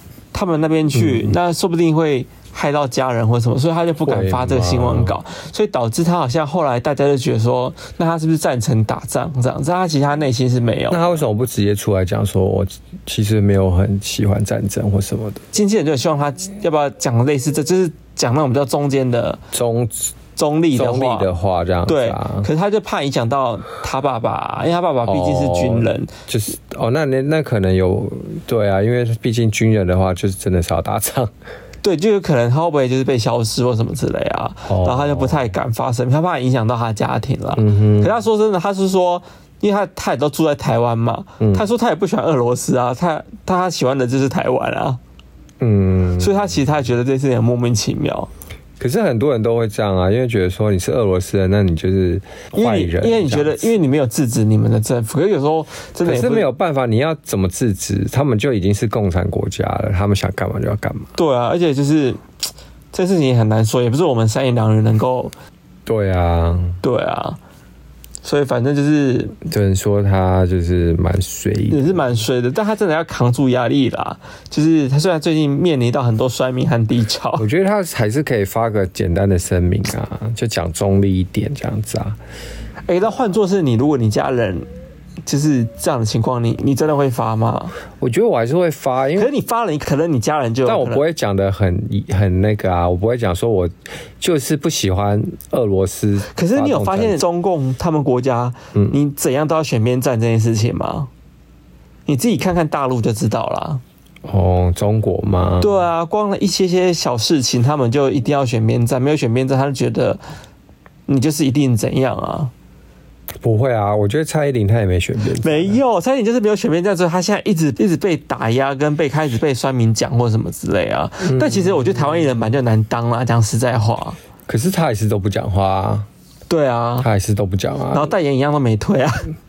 他们那边去，那说不定会害到家人或什么，所以他就不敢发这个新闻稿，所以导致他好像后来大家就觉得说，那他是不是赞成打仗这样？但他其实他内心是没有那。他为什么不直接出来讲说，我其实没有很喜欢战争或什么的？经纪人就很希望他要不要讲类似这，就是讲那种比较中间的中中立的中话立。的话这样子对，啊可，是他就怕影响到他爸爸啊，因为他爸爸毕竟是军人，哦就是哦，那那那可能有对啊，因为毕竟军人的话，就是真的是要打仗。 对，就有可能他会不会就是被消失或什么之类啊，哦然后他就不太敢发声，他怕影响到他的家庭了。嗯可是他说真的，他是说，因为他他也都住在台湾嘛，嗯他说他也不喜欢俄罗斯啊，他他他喜欢的就是台湾啊，哼，嗯，所以他其实他也觉得这件事情很莫名其妙，可是很多人都会这样啊，因为觉得说你是俄罗斯人，那你就是因坏为你人因为你觉得，这因样子为你没有制止你们的政府，可是有时候真的可也是不没有办法，你要怎么制止？他们就已经是共产国家了，他们想干嘛就要干嘛。对啊，而且就是这事情也很难说，也不是我们三言两语能够对啊，对啊，所以反正就是只能说他就是蛮随意的也是蛮衰的，但他真的要扛住压力啦。就是他虽然最近面临到很多衰民和低潮， 我觉得他还是可以发个简单的声明啊，就讲中立一点这样子啊。哎、那换作是你，如果你家人就是这样的情况，你你真的会发吗？我觉得我还是会发，因可为是你发了，你可能你家人就有但我可能不会讲的很很那个啊，我不会讲说我就是不喜欢俄罗斯。可是你有发现中共他们国家，嗯你怎样都要选边站这件事情吗？你自己看看大陆就知道啦。哦，中国吗？对啊，光了一些些小事情，他们就一定要选边站，没有选边站，他就觉得你就是一定怎样啊？不会啊，我觉得蔡依林她也没选边站，啊没有，蔡依林就是没有选边站，所以他现在一直一直被打压，跟被开始被酸民讲或什么之类啊。但其实我觉得台湾艺人蛮就难当啦，讲实在话，可是她还是都不讲话、啊，对啊。她还是都不讲然后啊。代言一样都没退 啊，